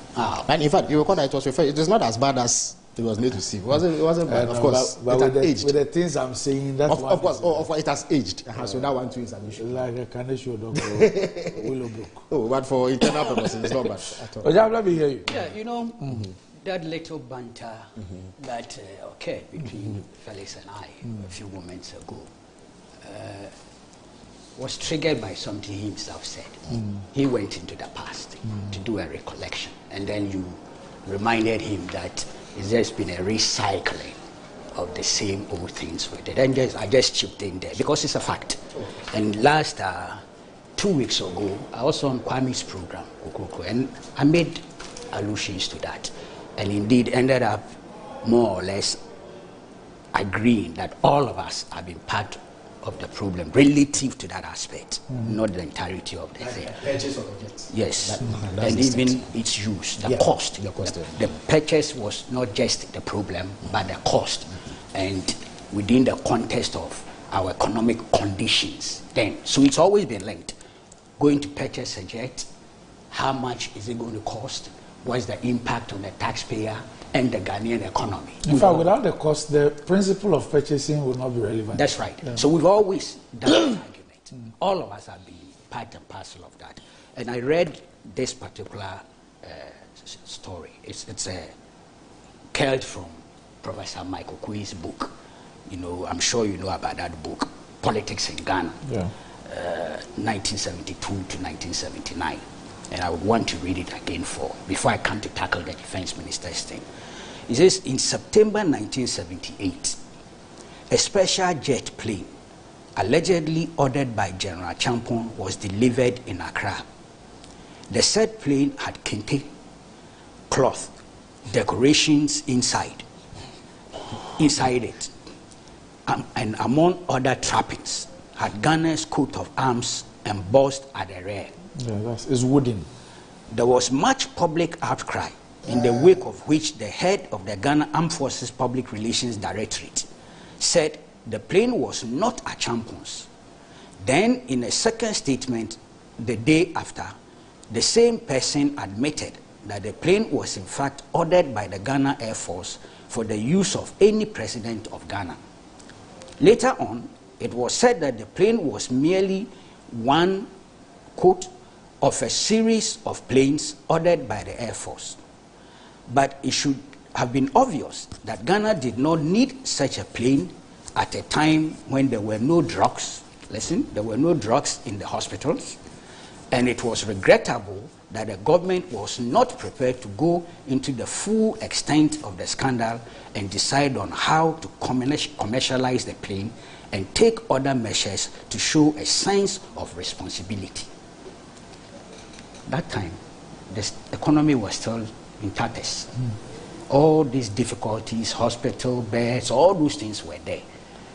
Ah, and in fact, you recall that it was referred, it was not as bad as it was made to see. It wasn't, it wasn't bad, Uh, of course. but, but it with, the, aged. with the things I'm saying, that's of, of course, oh, of course, it has aged. Uh-huh, so that one too is an issue. like a Kanesho dog or Willowbrook. Oh, but for internal purposes, it's not bad at all. Ojab, let me hear you. yeah, you know, that little banter that uh, occurred between Felix and I a few moments ago uh, was triggered by something he himself said. He went into the past to do a recollection, and then you reminded him that it's just been a recycling of the same old things we did. And just, I just chipped in there because it's a fact. And last uh, two weeks ago, I was on Kwame's program, Kokrokoo, and I made allusions to that. And indeed ended up more or less agreeing that all of us have been part of the problem relative to that aspect, mm. not the entirety of the thing. Purchase of jets. Yes, That- mm-hmm. that's and even its use, the Yeah, cost. the cost, The, the purchase was not just the problem, but the cost. And within the context of our economic conditions, then. So it's always been linked. Going to purchase a jet, how much is it going to cost? What's the impact on the taxpayer and the Ghanaian economy? In fact, without the cost, the principle of purchasing will not be relevant. That's right. So we've always done an argument. All of us have been part and parcel of that. And I read this particular uh, story. It's, it's a culled from Professor Michael Oquaye's book. You know, I'm sure you know about that book, Politics in Ghana, Yeah. uh, 1972 to 1979. And I would want to read it again for before I come to tackle the defense minister's thing. It says in September 1978, a special jet plane, allegedly ordered by General Acheampong, was delivered in Accra. The said plane had kente, cloth, decorations inside, inside it, um, and among other trappings, had Ghana's coat of arms embossed at the rear. Yeah, wooden. There was much public outcry, in the wake of which the head of the Ghana Armed Forces Public Relations Directorate said the plane was not Acheampong's. Then, in a second statement, the day after, the same person admitted that the plane was in fact ordered by the Ghana Air Force for the use of any president of Ghana. Later on, it was said that the plane was merely one, quote, of a series of planes ordered by the Air Force. But it should have been obvious that Ghana did not need such a plane at a time when there were no drugs. Listen, there were no drugs in the hospitals. And it was regrettable that the government was not prepared to go into the full extent of the scandal and decide on how to commercialize the plane and take other measures to show a sense of responsibility. That time, the economy was still in tatters. Mm. All these difficulties, hospital beds, all those things were there.